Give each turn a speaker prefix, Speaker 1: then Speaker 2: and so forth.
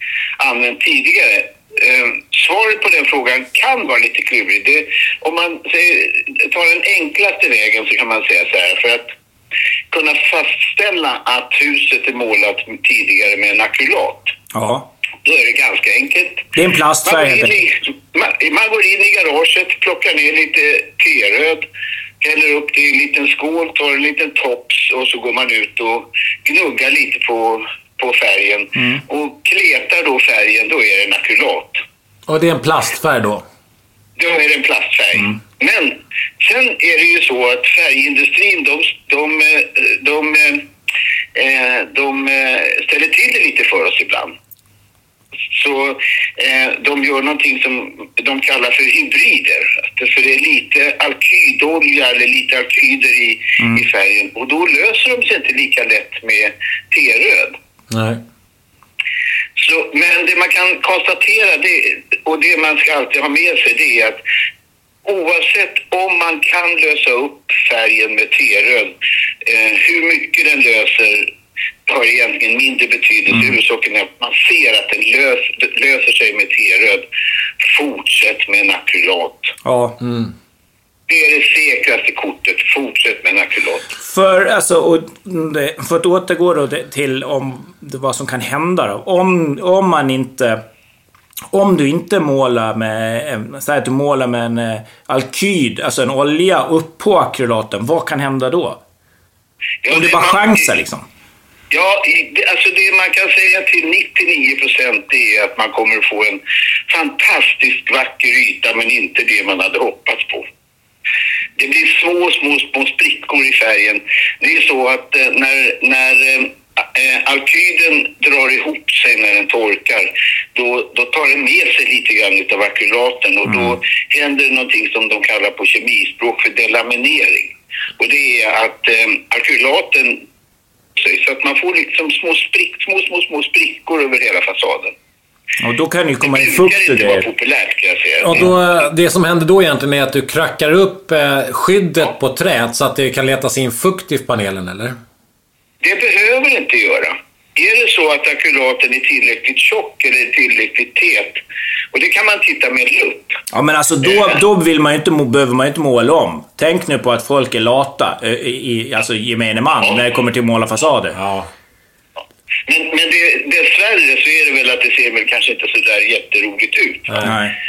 Speaker 1: använt tidigare. Eh, svaret på den frågan kan vara lite klurigt. Om man säger, tar den enklaste vägen så kan man säga så här. För att kunna fastställa att huset är målat tidigare med en akrylat.
Speaker 2: Ja.
Speaker 1: Då är det ganska enkelt.
Speaker 2: Det är en
Speaker 1: Man
Speaker 2: plastfärg
Speaker 1: i, man, man går in i garaget, plockar ner lite T-röd, häller upp det i en liten skål, tar en liten tops och så går man ut och gnuggar lite på, på färgen.
Speaker 2: Mm.
Speaker 1: Och kletar då färgen, då är det en akrylat.
Speaker 3: Och det är en plastfärg då?
Speaker 1: Då är det en plastfärg.
Speaker 2: Mm.
Speaker 1: Men sen är det ju så att färgindustrin, de, de, eh, de, eh, de eh, ställer till det lite för oss ibland. Så eh, de gör någonting som de kallar för hybrider. För det är lite alkydolja eller lite alkyder i, i färgen. Och då löser de sig inte lika lätt med T-röd.
Speaker 3: Nej.
Speaker 1: Så, men det man kan konstatera, det, och det man ska alltid ha med sig, det är att oavsett om man kan lösa upp färgen med T-röd, eh, hur mycket den löser, har egentligen mindre betydelse.
Speaker 2: Mm.
Speaker 1: Huvudsaken är att man ser att den lös, löser sig med T-röd. Fortsätt med en akrylat.
Speaker 2: Ja.
Speaker 1: Det är det säkraste kortet. Fortsätt med en akrylat.
Speaker 2: För, alltså, och, för att återgå då det- till om, vad som kan hända då. Om, om man inte... Om du inte målar med... Säg att du målar med en eh, alkyd, alltså en olja, upp på akrylaten. Vad kan hända då?
Speaker 1: Ja,
Speaker 2: Om det bara chansar liksom.
Speaker 1: Ja, alltså det man kan säga till 99 procent är att man kommer att få en fantastiskt vacker yta men inte det man hade hoppats på. Det blir små, små, små sprickor i färgen. Det är så att eh, när, när eh, eh, alkyden drar ihop sig när den torkar, då, då tar den med sig lite grann utav akrylaten och då händer det någonting som de kallar på kemispråk för delaminering. Och det är att eh, akrylaten sig så att man får liksom små, sprick, små, små, små sprickor över hela fasaden.
Speaker 2: Och då kan det ju komma in
Speaker 1: det
Speaker 2: fukt och
Speaker 1: inte vara populärt kan jag säga.
Speaker 3: Och då, det som händer då egentligen är att du krackar upp eh, skyddet på träet så att det kan letas in fukt i panelen, eller?
Speaker 1: Det behöver inte göra. Är det så att akrylaten är tillräckligt tjock eller tillräckligt tät, och det kan man titta med lupp.
Speaker 2: Ja, men alltså då, då vill man inte, behöver man ju inte måla om. Tänk nu på att folk är lata, eh, i, i, alltså gemene man, när det kommer till att måla fasader.
Speaker 3: Ja.
Speaker 1: Men, men det, dessvärre så är det väl att det ser väl kanske inte så där jätteroligt ut.
Speaker 2: Nej.